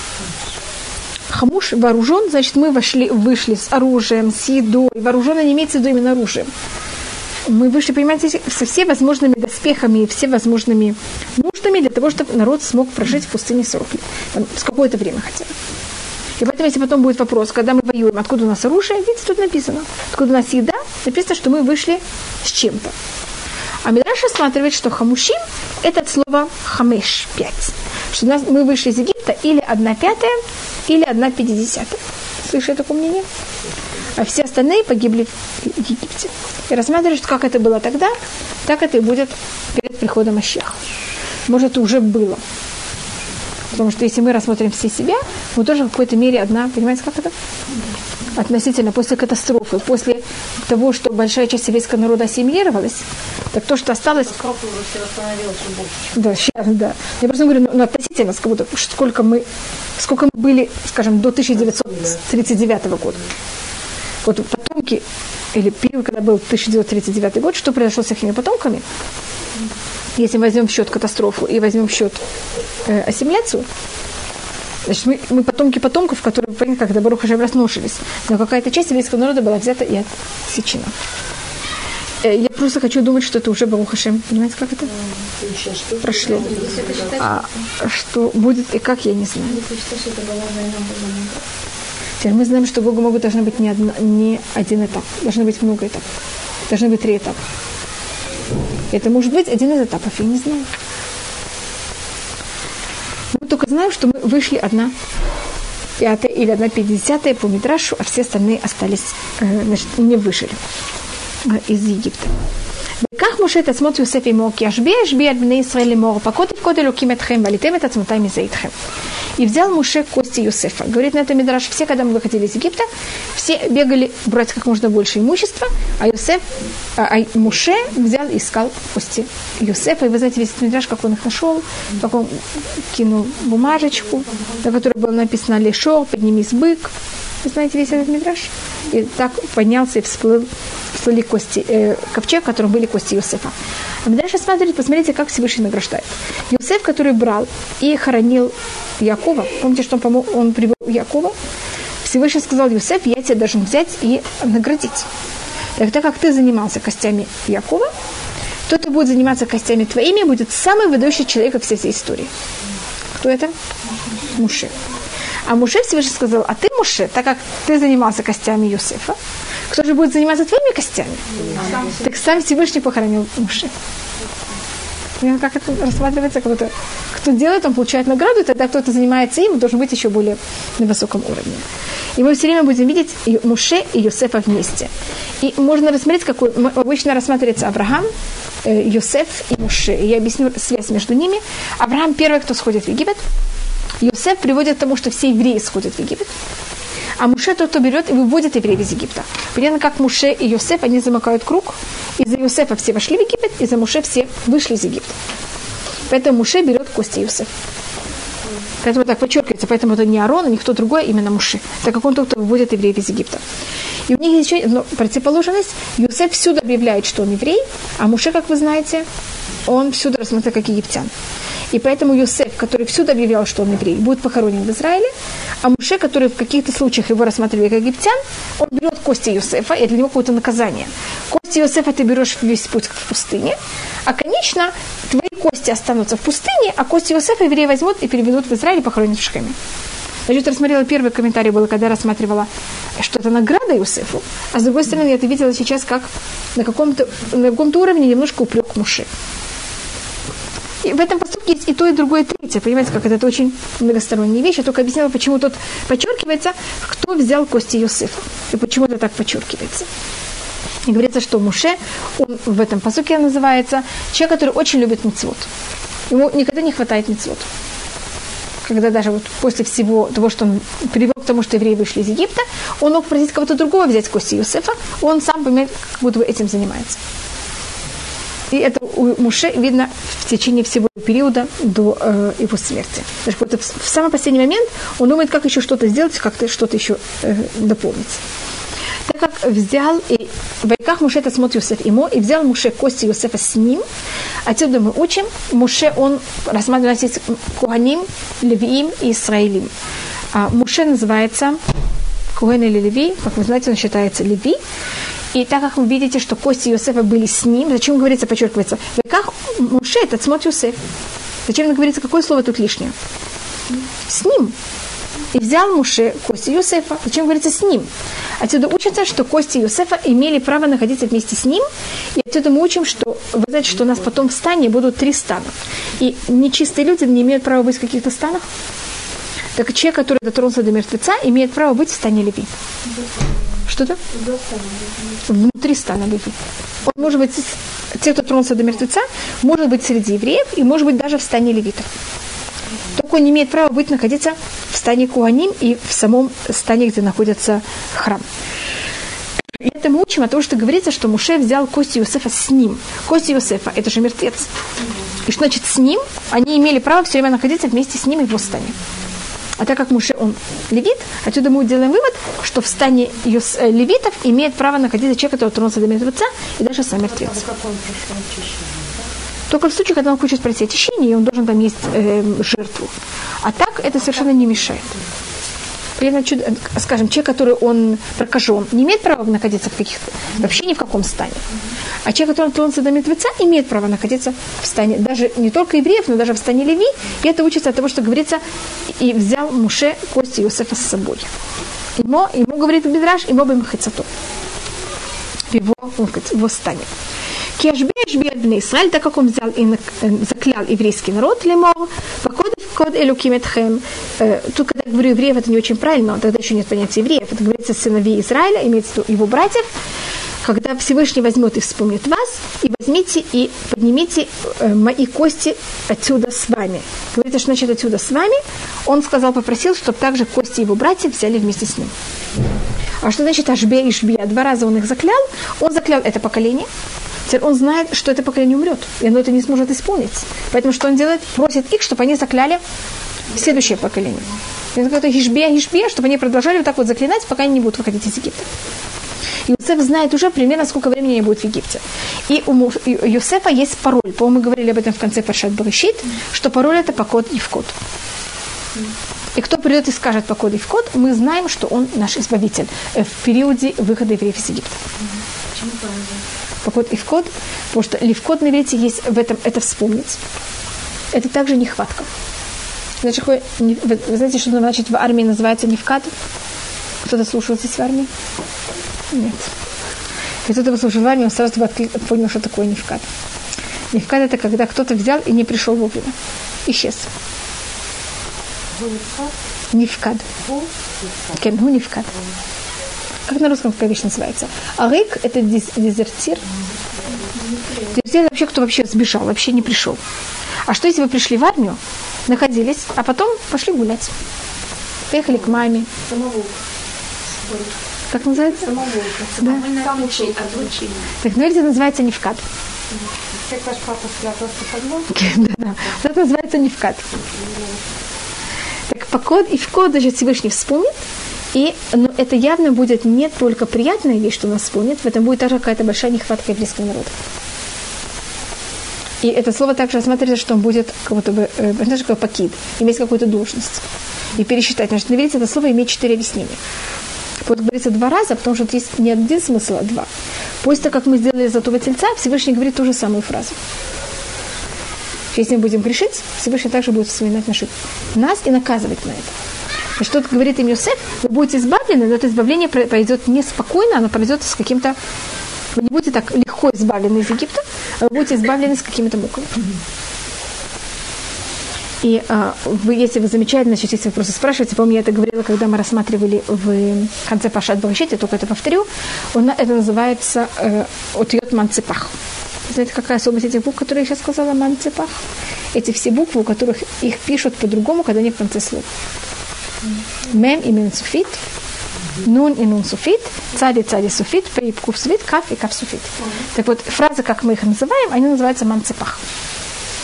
Хамуш вооружен, значит, мы вошли, вышли с оружием, с едой. Вооруженный не имеется в виду именно оружием мы вышли, понимаете, со всеми возможными доспехами и все возможными нуждами для того, чтобы народ смог прожить в пустыне 40 лет. Там, с какое-то время хотя бы. И поэтому, если потом будет вопрос, когда мы воюем, откуда у нас оружие, видите, тут написано. Откуда у нас еда, написано, что мы вышли с чем-то. А Мидраш рассматривает, что хамушим – это от слова хамеш, пять. Что нас, мы вышли из Египта или одна пятая, или одна пятидесятая. Слышали такое мнение? А все остальные погибли в Египте и рассматриваешь, как это было тогда, так это и будет перед приходом Ащеха. Может, это уже было. Потому что если мы рассмотрим все себя, мы тоже в какой-то мере одна, понимаете, как это? Относительно после катастрофы, после того, что большая часть советского народа ассимилировалась, так то, что осталось... Катастрофа уже все восстановилось больше. Да, сейчас, да. Я просто говорю, ну, ну относительно, как будто, сколько мы, сколько мы были, скажем, до 1939 года. Вот потомки, или период, когда был 1939 год, что произошло с их потомками, если мы возьмем в счет катастрофу и возьмем в счет э, ассимиляцию, значит, мы, мы потомки потомков, которые, когда Баруха уже разношились. Но какая-то часть еврейского народа была взята и отсечена. Э, я просто хочу думать, что это уже Баруха Шем. Понимаете, как это? Прошли. А что будет и как, я не знаю. Теперь мы знаем, что Богу могут должны быть не, одна, не один этап. Должны быть много этапов. Должны быть три этапа. Это может быть один из этапов, я не знаю. Только знаем, что мы вышли одна пятая или одна пятидесятая по Мидрашу, а все остальные остались, э, значит, не вышли э, из Египта. וכך משה את עצמו את יוסף עמו, כי ישביע ישביע את בני ישראל לאמור, פקוד יפקוד אלוקים אתכם, ועליתם את עצמותי מזה איתכם. И взял Муше кости Юсефа. Говорит на этом Мидраш, все, когда мы выходили из Египта, все бегали брать как можно больше имущества, а Юсеф, а, а Муше взял и искал кости Юсефа. И вы знаете, весь этот Мидраш, как он их нашел, как он кинул бумажечку, на которой было написано «Лешо», «Поднимись бык», вы знаете весь этот Мидраш? И так поднялся и всплыл, всплыли кости, э, ковчег, в котором были кости Иосифа. А дальше смотрите, посмотрите, как Всевышний награждает. Иосиф, который брал и хоронил Якова, помните, что он, помог, он привел Якова? Всевышний сказал, Иосиф, я тебя должен взять и наградить. Так, так как ты занимался костями Якова, то ты будет заниматься костями твоими, будет самый выдающий человек во всей этой истории. Кто это? Муше. А Муше Всевышний сказал, а ты, Муше, так как ты занимался костями Юсефа, кто же будет заниматься твоими костями? Сам так сам Всевышний похоронил Муше. Как это рассматривается, как будто кто делает, он получает награду, и тогда кто-то занимается им, должен быть еще более на высоком уровне. И мы все время будем видеть и Муше и Юсефа вместе. И можно рассмотреть, какой обычно рассматривается Авраам, э, Юсеф и Муше. И я объясню связь между ними. Авраам первый, кто сходит в Египет, Йосеф приводит к тому, что все евреи сходят в Египет. А Муше тот, кто берет и выводит евреев из Египта. Понятно, как Муше и Йосеф, они замыкают круг. Из-за Йосефа все вошли в Египет, из-за Муше все вышли из Египта. Поэтому Муше берет кости Йосефа. Поэтому так подчеркивается, поэтому это не Арон, а никто другой, а именно Муше, так как он тот, кто выводит евреев из Египта. И у них есть еще одна противоположность. Юсеф всюду объявляет, что он еврей, а Муше, как вы знаете, он всюду рассматривает как египтян. И поэтому Юсеф, который всюду объявлял, что он еврей, будет похоронен в Израиле, а Муше, который в каких-то случаях его рассматривали как египтян, он берет кости Юсефа, и для него какое-то наказание. Кости Юсефа ты берешь весь путь в пустыне, а, конечно, твои кости останутся в пустыне, а кости Юсефа евреи возьмут и переведут в Израиль и похоронят в Шхеме. Значит, рассмотрела первый комментарий, был, когда рассматривала, что это награда Юсефу, а с другой стороны, я это видела сейчас как на каком-то, на каком-то уровне немножко упрек Муши. И в этом поступке есть и то, и другое, и третье. Понимаете, как это, это очень многосторонняя вещь. Я только объясняла, почему тут подчеркивается, кто взял кости Юсефа. И почему это так подчеркивается. И говорится, что Муше, он в этом посуке называется человек, который очень любит мецвод. Ему никогда не хватает мецвод. Когда даже вот после всего того, что он привел к тому, что евреи вышли из Египта, он мог попросить кого-то другого взять кости Юсефа, он сам, понимает, как будто бы этим занимается. И это у Муше видно в течение всего периода до э, его смерти. Даже вот в самый последний момент он думает, как еще что-то сделать, как-то что-то еще э, дополнить. Так как взял и в веках Муше это смотрит Юсеф ему, и взял Муше кости Юсефа с ним, отсюда мы учим, Муше он рассматривает Куаним, Левиим и Исраилим. А Муше называется Куэн или Леви, как вы знаете, он считается Леви, и так как вы видите, что кости Иосифа были с ним, зачем говорится, подчеркивается, в веках Муше, это цмот Иосиф. Зачем говорится, какое слово тут лишнее? С ним. И взял Муше кости Юсефа. Зачем говорится с ним? Отсюда учится, что кости Юсефа имели право находиться вместе с ним. И отсюда мы учим, что вы знаете, что у нас потом в стане будут три стана. И нечистые люди не имеют права быть в каких-то станах. Так человек, который дотронулся до мертвеца, имеет право быть в стане Леви. Что-то? Внутри стана Леви. Он может быть, те, кто тронулся до мертвеца, может быть среди евреев и может быть даже в стане левитов. Только он не имеет права быть находиться в стане Куаним и в самом стане, где находится храм. И это мы учим о том, что говорится, что Муше взял кости Иосифа с ним. Кости Иосифа – это же мертвец. И что значит с ним? Они имели право все время находиться вместе с ним и в его стане. А так как Муше, он левит, отсюда мы делаем вывод, что в стане э, левитов имеет право находиться человек, который тронулся до мертвеца, и даже сам мертвец. Только в случае, когда он хочет пройти очищение, и он должен там есть э, жертву. А так это совершенно не мешает. Примерно, скажем, человек, который он прокажен, не имеет права находиться в каких-то, вообще ни в каком стане. А человек, который тронулся до мертвеца, имеет право находиться в стане, даже не только евреев, но даже в стане Леви. И это учится от того, что говорится, и взял Муше кости Иосифа с собой. Ему, ему говорит Бедраш, ему бы махицату. В его, в его стане. Кешбеш бедный Израиль, так как он взял и заклял еврейский народ, лемор, покод код элукиметхем. Тут, когда я говорю евреев, это не очень правильно, тогда еще нет понятия евреев. Это говорится сыновей Израиля, имеется в виду его братьев, когда Всевышний возьмет и вспомнит вас, и возьмите и поднимите э, мои кости отсюда с вами. Говорится, что значит отсюда с вами. Он сказал, попросил, чтобы также кости его братьев взяли вместе с ним. А что значит Ашбе и Шбия? Два раза он их заклял. Он заклял это поколение. Теперь он знает, что это поколение умрет, и оно это не сможет исполнить. Поэтому что он делает? Просит их, чтобы они закляли следующее поколение. Это хишбе, хишбе, чтобы они продолжали вот так вот заклинать, пока они не будут выходить из Египта. Иосиф знает уже примерно, сколько времени они будут в Египте. И у Иосифа есть пароль. По-моему, мы говорили об этом в конце Паршат Барышит, что пароль это по код и в код. И кто придет и скажет по коду и в код, мы знаем, что он наш избавитель в периоде выхода евреев из Египта. По код и в код, потому что левкод на иврите есть в этом, это вспомнить. Это также нехватка. Значит, вы, вы знаете, что значит в армии называется невкад? Кто-то слушал здесь в армии? Нет. Кто-то послушал в армии, он сразу понял, что такое невкад. Невкад это когда кто-то взял и не пришел вовремя. Исчез. Невкад. Кен, невкад. Как на русском какая вещь называется? Арык – это дезертир. Дезертир – вообще кто вообще сбежал, вообще не пришел. А что, если вы пришли в армию, находились, а потом пошли гулять? Поехали к маме. Самоволк. Как называется? Самоволка. Да. Так, ну это называется невкат. Как ваш папа спрятался под? Да, да. Это называется невкат. Так, по код и в код даже Всевышний вспомнит, и но это явно будет не только приятная вещь, что нас вспомнит, в этом будет также какая-то большая нехватка еврейского народа. И это слово также рассматривается, что он будет как будто бы, э, знаешь, как покид, иметь какую-то должность. И пересчитать. Значит, на это слово имеет четыре объяснения. Вот говорится два раза, потому что есть не один смысл, а два. После того, как мы сделали золотого тельца, Всевышний говорит ту же самую фразу. Если мы будем грешить, Всевышний также будет вспоминать наши нас и наказывать на это. И что говорит им Йосеф, вы будете избавлены, но это избавление пройдет не спокойно, оно пройдет с каким-то... Вы не будете так легко избавлены из Египта, а вы будете избавлены с какими-то муками. И а, вы, если вы замечаете, значит, если вы просто спрашиваете, помню, я это говорила, когда мы рассматривали в конце Пашат Барашит, я только это повторю, он, это называется э, «Отьет манцепах». Знаете, какая особенность этих букв, которые я сейчас сказала, манцепах? Эти все буквы, у которых их пишут по-другому, когда они в конце слова. Мем и мем суфит, нун и нун суфит, цади цади суфит, пей и кув суфит, каф и каф суфит. Так вот, фразы, как мы их называем, они называются манцепах.